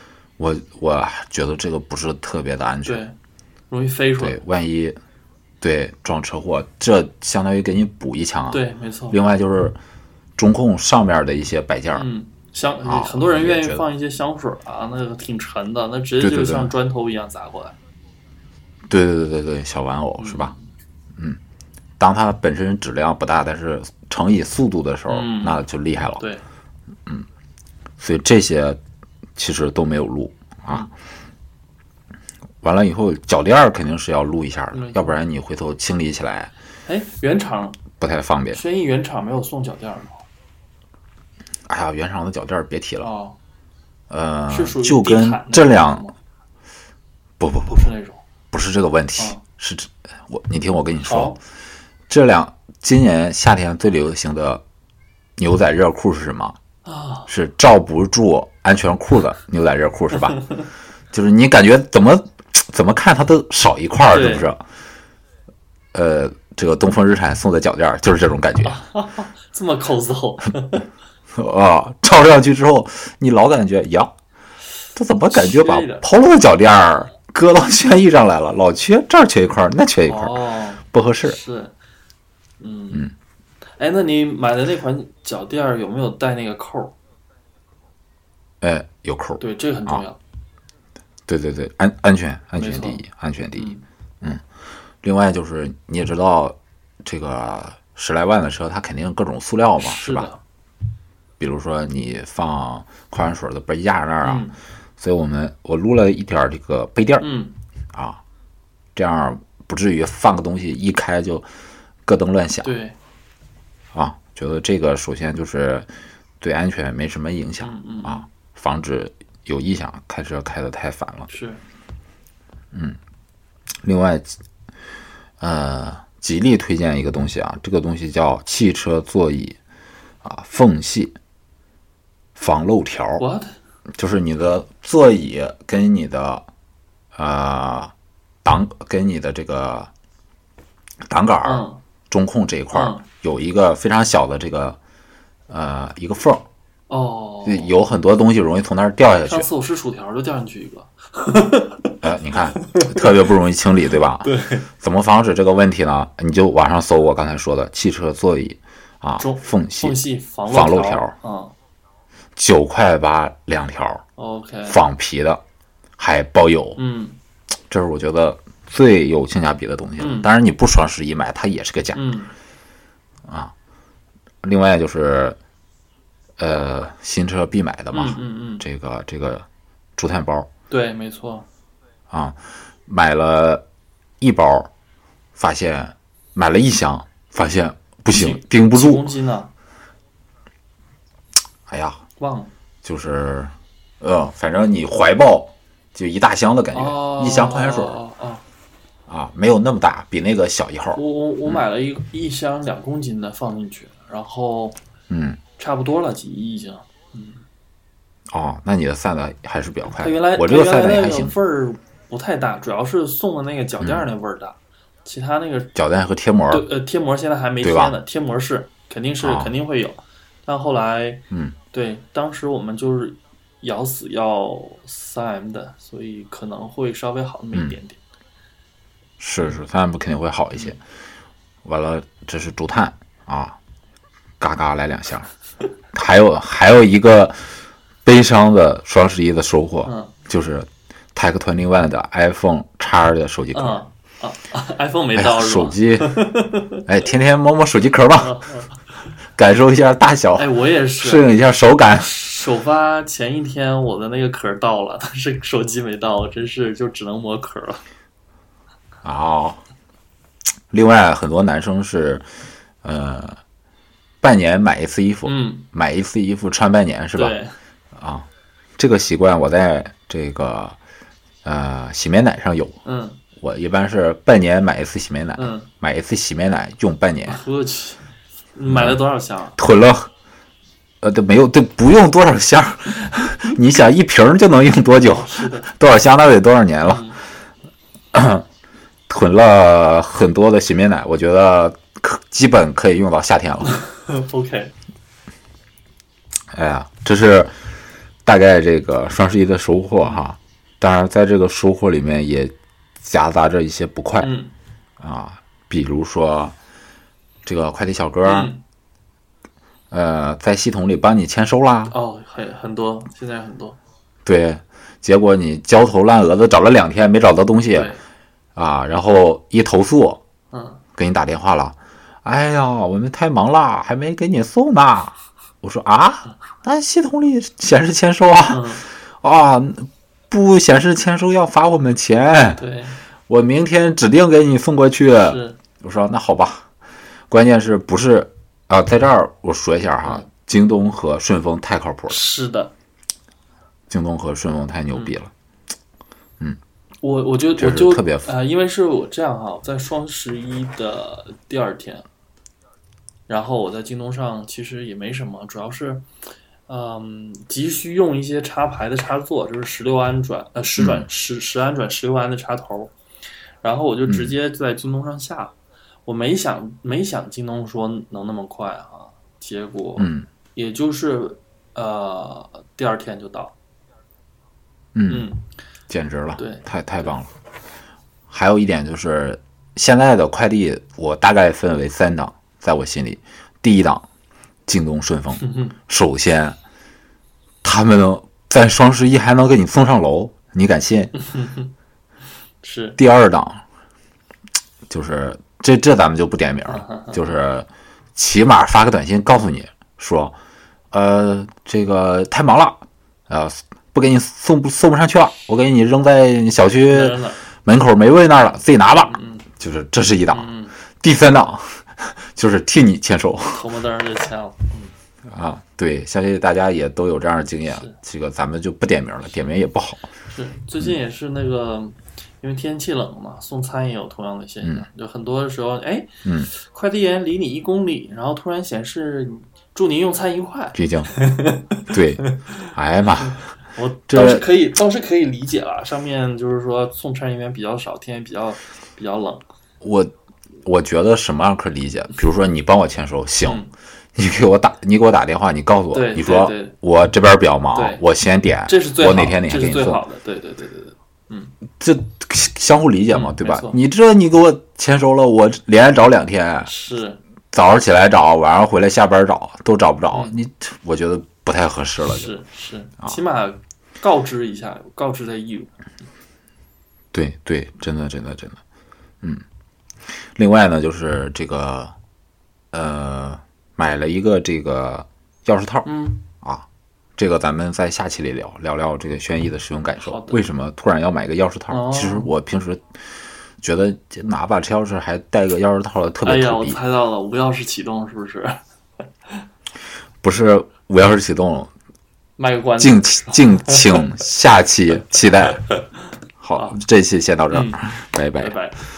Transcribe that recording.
我我觉得这个不是特别的安全。对，容易飞出来。对，万一对撞车祸，这相当于给你补一枪啊。对，没错。另外就是中控上面的一些摆件儿，嗯，香、啊很多人愿我也意觉得放一些香水啊，那个挺沉的，那直接对对就对像砖头一样砸过来。对对对对对，小玩偶是吧？嗯，当它本身质量不大，但是乘以速度的时候，嗯那就厉害了。嗯对，所以这些其实都没有录啊。完了以后，脚垫儿肯定是要录一下的嗯，要不然你回头清理起来哎，原厂不太方便。轩逸原厂没有送脚垫儿吗？哎呀，原厂的脚垫儿别提了，哦，呃是属，啊于就地毯跟那这种两吗不不不不是那种。不是这个问题哦，是这我你听我跟你说好，，这两今年夏天最流行的牛仔热裤是什么？啊，是罩不住安全裤的牛仔热裤是吧？ 就是你感觉怎么怎么看它都少一块儿，对是不是？呃，这个东风日产送的脚垫儿就是这种感觉这么 抠搜，哦啊，罩上去之后，你老感觉呀，这怎么感觉把缺的 Polo 的脚垫儿搁到 轩逸上来了？老缺这儿缺一块儿，那缺一块儿，哦，不合适。是，嗯嗯。哎，那你买的那款脚垫儿有没有带那个扣儿？哎，有扣儿，对，这个很啊重要。对对对，安安全安全没错第一，安全第一。嗯另外就是你也知道，这个十来万的车，它肯定各种塑料嘛，是是吧？的，比如说你放矿泉水的杯架那儿啊，嗯所以我们我撸了一点儿这个杯垫儿、嗯，啊，这样不至于放个东西一开就咯噔乱响对，啊。觉得这个首先就是对安全没什么影响、嗯嗯啊，防止有异响，开车开得太烦了。是，另外，呃，极力推荐一个东西啊，这个东西叫汽车座椅啊缝隙防漏条， what 就是你的座椅跟你的呃挡跟你的这个挡杆儿、嗯中控这一块儿嗯有一个非常小的这个呃一个缝儿，哦，就有很多东西容易从那儿掉下去上。次我吃薯条就掉进去一个，哎，你看，特别不容易清理，对吧？对。怎么防止这个问题呢？你就网上搜我刚才说的汽车座椅啊中缝隙缝，隙防防漏漏条条，嗯九块八两条， ，OK，仿皮的，还包邮，嗯这是我觉得最有性价比的东西了。嗯当然，你不双十一买，它也是个价。嗯另外就是，呃新车必买的嘛，嗯嗯嗯，这个这个竹炭包对，没错，啊，买了一包，发现买了一箱，发现不行，顶不几公住，斤呢？哎呀，忘了，就是呃，反正你怀抱就一大箱的感觉，哦，一箱矿泉水儿哦哦哦，啊，没有那么大，比那个小一号我，我我买了一一箱两公斤的放进去，然后嗯，差不多了，几亿已经。哦，那你的散的还是比较快它原来哎的，我这个它散的也原来还那个行，味儿不太大，主要是送的那个脚垫儿那味儿嗯大，其他那个脚垫和贴膜，对呃贴膜现在还没贴对呢，贴膜是肯定是、啊肯定会有，但后来嗯对当时我们就是咬死要三 M 的，所以可能会稍微好那么一点点。是是，三 M 肯定会好一些。完了，这是竹炭啊，嘎嘎来两下。还有还有一个悲伤的双十一的收获，嗯就是 Tech Twenty One 的 iPhone X 的手机嗯壳。啊啊，iPhone 没哎到呀，是手吧？ 机，哎，天天摸摸手机壳吧，嗯嗯感受一下大小，哎，我也适 是。嗯应一下手感。首发前一天，我的那个壳到了，但是手机没到，真是就只能磨壳了。哦，另外很多男生是，呃，半年买一次衣服，嗯，买一次衣服穿半年是吧？对，这个习惯我在这个呃洗面奶上有，嗯我一般是半年买一次洗面奶，嗯，买一次洗面奶用半年，我去，买了多少箱 啊？囤了，呃，对，没有，对，不用多少箱儿， 你想一瓶儿就能用多久？是的，多少箱那得多少年了？囤了很多的洗面奶，我觉得可基本可以用到夏天了。 OK，哎呀，这是大概这个双十一的收获哈。当然，在这个收获里面也夹杂着一些不快，嗯啊，比如说这个快递小哥，嗯，呃，在系统里帮你签收啦，哦，很很多，现在很多，对，结果你焦头烂额的找了两天没找到东西对，啊，然后一投诉嗯，给你打电话了，哎呀，我们太忙了，还没给你送呢。我说啊，那系统里显示签收啊，嗯，啊，不显示签收要罚我们钱，对，我明天指定给你送过去。是，我说那好吧，关键是不是啊、在这儿我说一下哈，嗯京东和顺丰太靠谱了，是的，京东和顺丰太牛逼了。我我就这嗯我是就特别呃，因为是我这样哈，在双十一的第二天，然后我在京东上其实也没什么，主要是嗯，急需用一些插排的插座，就是十六安转呃十转嗯十十安转十六安的插头，然后我就嗯直接在京东上下了，我没想没想京东说能那么快啊，结果嗯也就是呃第二天就到，嗯，嗯简直了，对太太棒了。还有一点就是，现在的快递我大概分为三档，在我心里，第一档京东、顺丰，哼哼首先他们能在双十一还能给你送上楼，你敢信？ 是第二档，就是这这咱们就不点名 了，就是起码发个短信告诉你说，呃，这个太忙了，呃，不给你送不送不上去了，我给你扔在小区没人了，门口没位那儿了，自己拿吧。嗯就是这是一档，嗯，第三档 就是替你签收头发灯儿就签了。啊。对，相信大家也都有这样的经验是，这个咱们就不点名了，点名也不好。是，最近也是那个，因为天气冷嘛，送餐也有同样的现象，就很多时候，哎，嗯，快递员离你一公里，然后突然显示祝您用餐愉快，毕竟， 对，哎呀妈，我这倒是可以，倒是可以理解了。上面就是说送餐人员比较少，天也比较比较冷，我我觉得什么样可理解？比如说你帮我签收，行，嗯你给我打，你给我打电话，你告诉我，对你说对对我这边比较忙对，我先点，这是最好我的，哪天哪天这给是你最送，好的，对对对对对，这相互理解嘛，嗯对没吧错？你这你给我签收了，我连着找两天，是早上起来找，晚上回来下班找，都找不着，嗯你我觉得不太合适了，就是啊是，起码告知一下，有告知的义务，对对，真的真的真的，嗯。另外呢，就是这个，呃，买了一个这个钥匙套，嗯，这个咱们在下期里聊聊聊这个轩逸的使用感好受的。为什么突然要买个钥匙套？哦其实我平时觉得哪把车钥匙还带个钥匙套的特哎别呀，土我逼，猜到了，无钥匙启动是不是？ 不是无钥匙启动，卖个关子。敬请敬请下期期待。好，这期先到这儿，嗯拜拜拜